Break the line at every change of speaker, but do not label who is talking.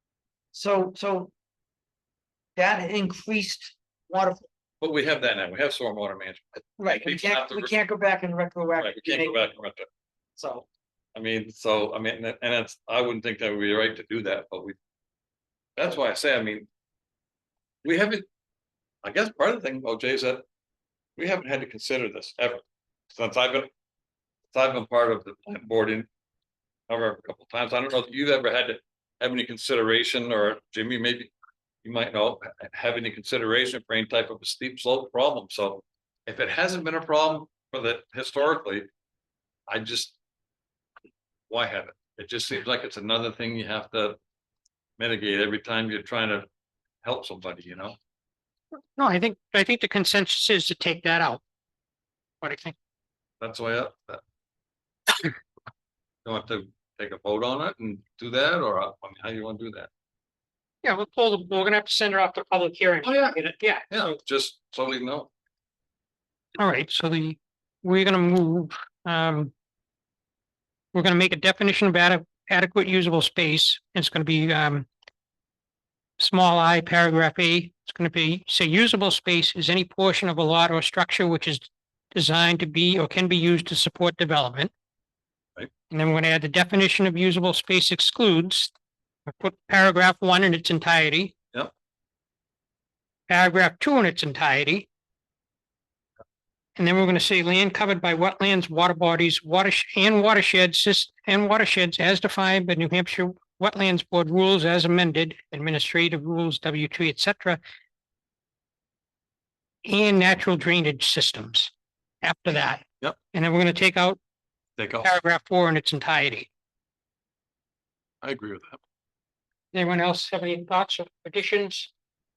So, so. That increased water,
But we have that now, we have stormwater management,
right, we
People have
can't,
to
we
re-
can't go back and retroactive.
right, we can't go back and rent it.
So,
I mean, so, I mean, and that's, I wouldn't think that would be right to do that, but we. That's why I say, I mean. We haven't, I guess part of the thing, about Jay, is that we haven't had to consider this ever, since I've been. Since I've been part of the planning board in. However, a couple times, I don't know if you've ever had to have any consideration, or Jimmy, maybe. You might know, ha- have any consideration for any type of a steep slope problem, so if it hasn't been a problem for the historically. I just, why have it? It just seems like it's another thing you have to mitigate every time you're trying to help somebody, you know?
No, I think, I think the consensus is to take that out. What do you think?
That's why. I- that- Don't have to take a vote on it and do that, or uh, I mean, how you wanna do that?
Yeah, we'll pull, the- we're gonna have to send her off to public hearing.
Oh,
yeah.
Yeah,
Yeah, just totally no.
all right, so the, we're gonna move, um. We're gonna make a definition of ade- adequate usable space. It's gonna be, um. Small I paragraph A, it's gonna be, say usable space is any portion of a lot or structure which is designed to be or can be used to support development.
Right.
And then we're gonna add the definition of usable space excludes. I Put paragraph one in its entirety.
Yep.
Paragraph two in its entirety. And then we're gonna say land covered by wetlands, water bodies, watersh and watersheds, sys- and watersheds as defined by New Hampshire Wetlands Board rules as amended, administrative rules, W two, et cetera. And natural drainage systems after that.
Yep.
And then we're gonna take out
Take off.
paragraph four in its entirety.
I agree with that.
Anyone else have any thoughts or additions?